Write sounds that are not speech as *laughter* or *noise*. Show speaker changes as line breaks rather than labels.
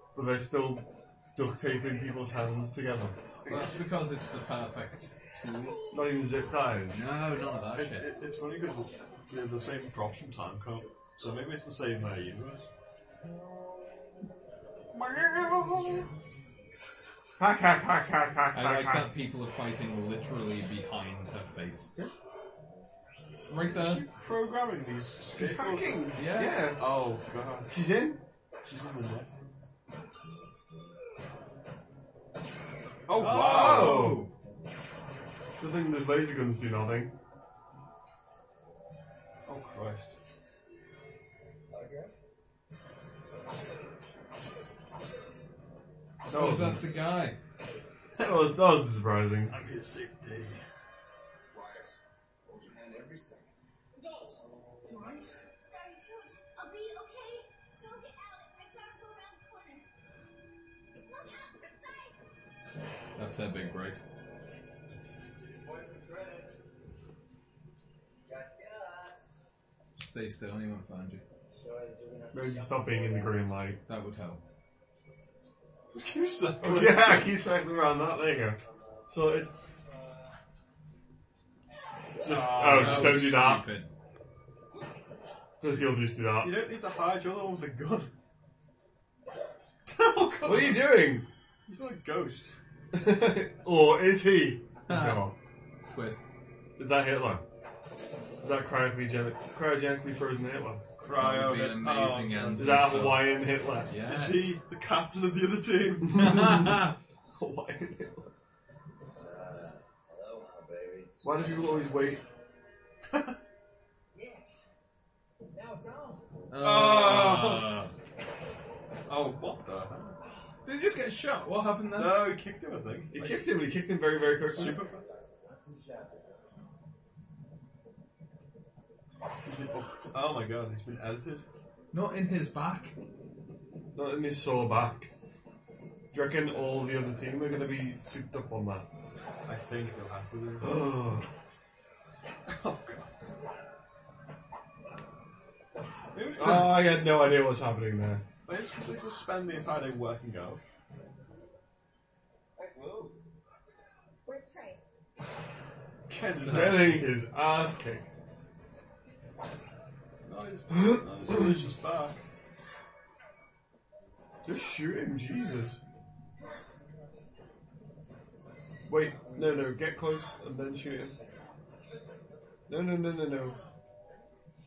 but they're still duct taping people's hands together.
That's because it's the perfect tool.
Not even zip ties.
No, none of that
It's,
shit.
it, it's funny because they're the same props from Time Cop, so maybe it's the same uh, universe.
Hack, hack, hack, hack, hack,
I
hack,
like
hack.
that people are fighting literally behind her face. Right
Is
there.
she programming these
She's
skateboards?
hacking.
Yeah.
yeah.
Oh god.
She's in.
She's in the net. Oh, wow!
Oh!
The thing those laser guns do nothing.
Oh Christ.
That
Oh.
Was
was,
that the guy?
*laughs* that was, that was surprising.
I'm here sick day.
Quiet. Hold your hand every second.
Sorry, Coach. I'll be okay. Go get Alex. I saw her go around the corner. Look out for sight.
That's her big break.
Boy, regret it. Got guts.
Stay still, he won't find you.
Sorry, you didn't have to
Maybe
suffer
stop being in the
for
green *laughs*
us.
light.
That would help.
You suck.
Oh, yeah, keep cycling around that. There you go. Sorted. Just, oh,
That
just
was
don't do that.
stupid.
Because you'll just do that.
You don't need to hide, you're the one with the *laughs* gun. oh god!
What are you doing? *laughs*
He's not a ghost.
or is he? He's
Ah.
not.
Twist.
Is that Hitler? Is that cryogenically, cryogenically frozen Hitler?
Cryo.
That would be an amazing
oh,
end.
Is that Hawaiian Hitler?
Is
Yes.
he the captain of the other *laughs* team?
*laughs*
Hawaiian Hitler.
Uh, aloha, baby.
Why do people always wait?
Yeah. Now it's on.
Uh,
Oh. oh, what the hell?
Did he just get shot? What happened there?
No, he kicked him, I think.
He kicked him, he kicked him very, very quickly.
Super fast.
Not too shabby.
He's been up- Oh my god, he's been edited.
Not in his back.
Not in his sore back. Do you reckon all the other team are going to be souped up on that?
I think he'll have to do. *laughs*
*gasps*
Oh god. Maybe we should,
oh, I had no idea what's happening there.
maybe we should just spend the entire day working out.
Nice move.
Where's Trey?
Ken is
Getting his ass kicked. *gasps*
Nice. Nice. Delicious back. *laughs*
Just shoot him, Jesus. Wait, no, no, get close and then shoot him. No, no, no, no, no.